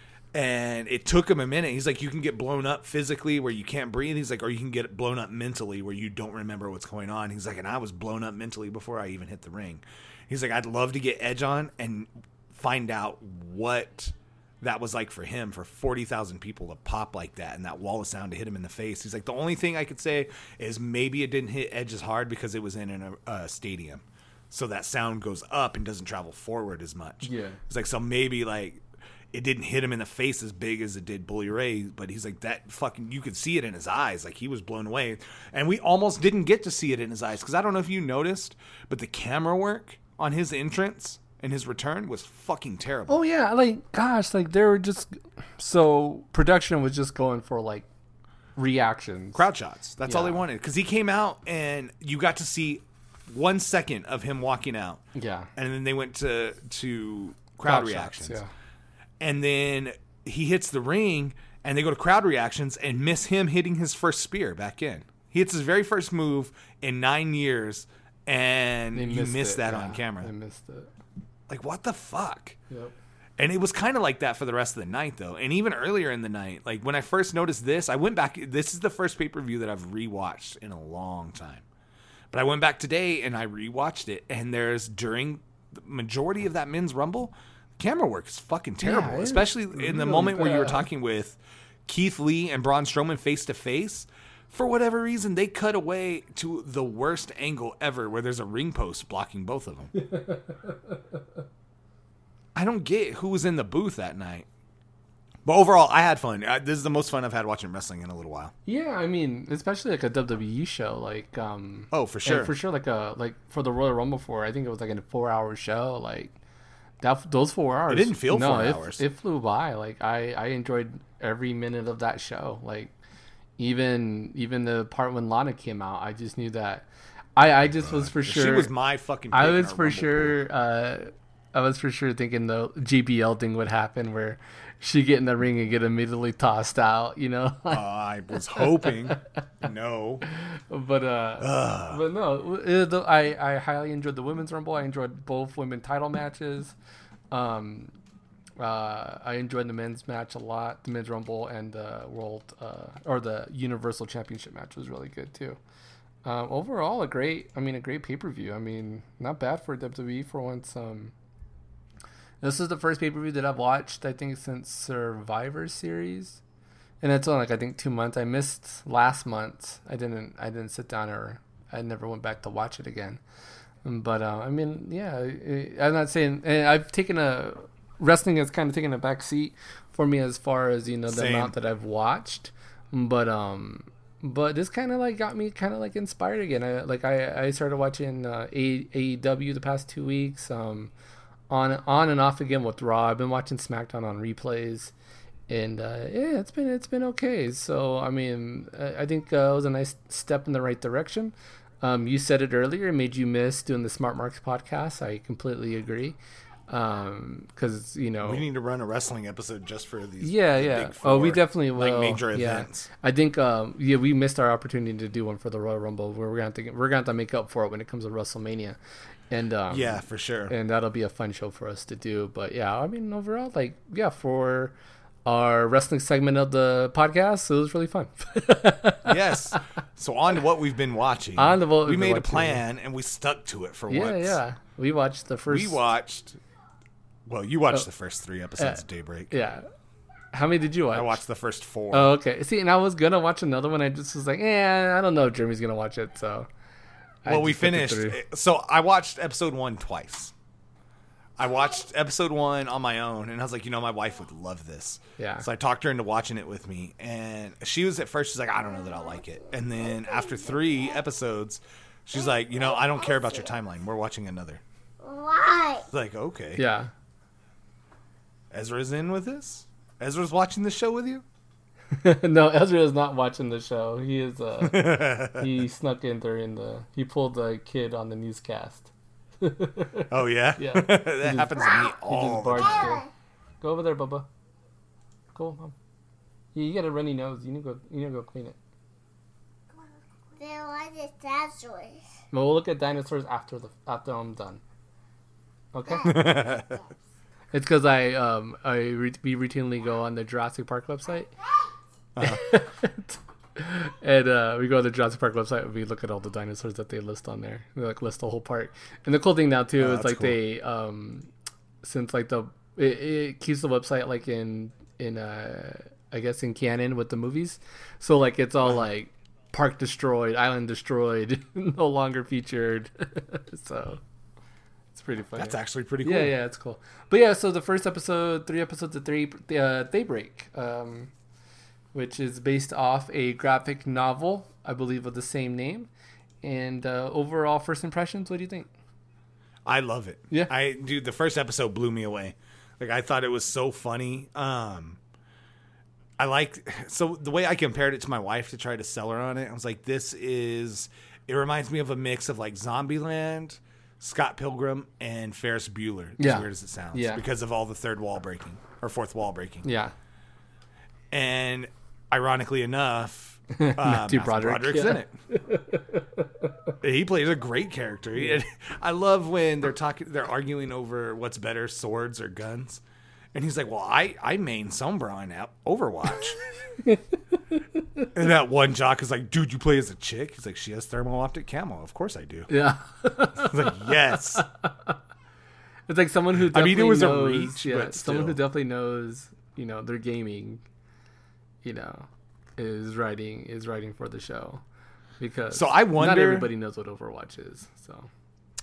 And it took him a minute. He's like, you can get blown up physically where you can't breathe. He's like, or you can get blown up mentally where you don't remember what's going on. He's like, and I was blown up mentally before I even hit the ring. He's like, I'd love to get Edge on and find out what that was like for him for 40,000 people to pop like that and that wall of sound to hit him in the face. He's like, the only thing I could say is maybe it didn't hit Edge as hard because it was in an, a stadium. So that sound goes up and doesn't travel forward as much. Yeah. It's like so maybe like it didn't hit him in the face as big as it did Bully Ray, but he's like that fucking you could see it in his eyes, like he was blown away. And we almost didn't get to see it in his eyes because I don't know if you noticed, but the camera work on his entrance and his return was fucking terrible. Oh yeah, like gosh, like they were just so production was just going for like reactions. Crowd shots. That's all they Yeah. wanted because he came out and you got to see one second of him walking out, Yeah. and then they went to to crowd, Crowd shots, reactions. yeah. and then he hits the ring and they go to crowd reactions and miss him hitting his first spear back in. He hits his very first move in nine years and They you missed miss it, that yeah, on camera. They missed it. Like what the fuck? Yep. And it was kind of like that for the rest of the night, though. And even earlier in the night, like when I first noticed this, I went back. This is the first pay per view that I've rewatched in a long time. But I went back today and I rewatched it. And there's during the majority of that men's rumble, camera work is fucking terrible, it is especially in the really moment where you were bad. talking with Keith Lee and Braun Strowman face to face. For whatever reason, they cut away to the worst angle ever, where there's a ring post blocking both of them. I don't get who was in the booth that night. But overall, I had fun. I, this is the most fun I've had watching wrestling in a little while. Yeah, I mean, especially like a WWE show, like um, Oh, for and sure. for sure, like a like for the Royal Rumble four, I think it was like a four hour show, like that those four hours. didn't feel no, four it, hours. It flew by. Like I I enjoyed every minute of that show. Like even even the part when Lana came out, I just knew that. I I just was for sure. She was my fucking. I pick in was our for Rumble pool. sure. Uh, I was for sure thinking the JBL thing would happen, where she get in the ring and get immediately tossed out. You know, Uh, I was hoping. no. but uh, Oh, but no, it, the, I I highly enjoyed the women's rumble. I enjoyed both women title matches. Um, uh, I enjoyed the men's match a lot. The men's rumble and the world uh, or the universal championship match was really good too. Um, overall, a great. I mean, a great pay per view. I mean, not bad for WWE for once. Um, this is the first pay per view that I've watched. I think since Survivor Series and it's only like I think two months. I missed last month. I didn't. I didn't sit down or I never went back to watch it again. But uh, I mean, yeah, I- I'm not saying. And I've taken a wrestling has kind of taken a back seat for me as far as you know the Same. amount that I've watched. But um, but this kind of like got me kind of like inspired again. I like I I started watching uh, A- AEW the past two weeks. Um, on on and off again with Raw. I've been watching SmackDown on replays, and uh, yeah, it's been it's been okay. So I mean, I, I think uh, it was a nice step in the right direction. Um, you said it earlier, it made you miss doing the Smart Marks podcast. I completely agree, because you know We need to run a wrestling episode just for these. yeah, the yeah. big Oh, we four, definitely will. Like major yeah. events. I think um, yeah, we missed our opportunity to do one for the Royal Rumble. Where we're gonna have to, we're gonna have to make up for it when it comes to WrestleMania, and um, Yeah, for sure. and that'll be a fun show for us to do. But yeah, I mean, overall, like, yeah, for our wrestling segment of the podcast, it was really fun. yes. So on to what we've been watching. On to what we we've been made a watching. plan and we stuck to it for yeah, once. yeah. We watched the first. We watched. Well, you watched the first three episodes uh, of Daybreak. Oh. Yeah. How many did you watch? I watched the first four. Oh, okay. See, and I was gonna watch another one. I just was like, eh, I don't know if Jeremy's gonna watch it. So. I Well, we just put the finished. three. So I watched episode one twice. I watched episode one on my own, and I was like, you know, my wife would love this. Yeah. So I talked her into watching it with me, and she was at first she's like, I don't know that I'll like it, and then after three episodes, she's like, you know, I don't care about your timeline. We're watching another. Why? It's like, okay, Yeah. Ezra's in with this. Ezra's watching the show with you. no, Ezra is not watching the show. He is. Uh, he snuck in during the. He pulled the kid on the newscast. Oh yeah, Yeah. that happens to me He just all the barged time. in. Go over there, Bubba. Go, mom. You, you got a runny nose. You need to go. You need to go clean it. There was a dinosaurs. Well, we'll look at dinosaurs after the after I'm done. Okay. it's because I um I re- we routinely go on the Jurassic Park website. Uh-huh. and uh, we go on the Jurassic Park website and we look at all the dinosaurs that they list on there. They like list the whole park. And the cool thing now too Oh, is that's like cool. they um since like the it, it keeps the website like in in uh I guess in canon with the movies. So like it's all like park destroyed, island destroyed, no longer featured. so it's pretty funny. That's actually pretty cool. yeah, yeah, it's cool. But yeah, so the first episode, three episodes of three, uh, Daybreak, um, which is based off a graphic novel, I believe, of the same name. And uh, overall, first impressions, what do you think? I love it. Yeah. I dude, the first episode blew me away. Like I thought it was so funny. Um I like so the way I compared it to my wife to try to sell her on it, I was like, this is it reminds me of a mix of like Zombieland, Scott Pilgrim, and Ferris Bueller, as Yeah. weird as it sounds. Yeah. Because of all the third wall breaking or fourth wall breaking. Yeah, And ironically enough, uh, Matthew Matthew Broderick, Broderick's yeah. in it. He plays a great character. He- I love when they're talking, they're arguing over what's better, swords or guns. And he's like, "Well, I I main Sombra on out- Overwatch." and that one jock is like, "Dude, you play as a chick?" He's like, "She has thermal optic camo. Of course I do." Yeah. I was like, "Yes." It's like someone who definitely mean, it was a knows, reach, yeah, but someone who still. definitely knows, you know, their gaming, you know, is writing is writing for the show because So I not wonder- everybody knows what Overwatch is. So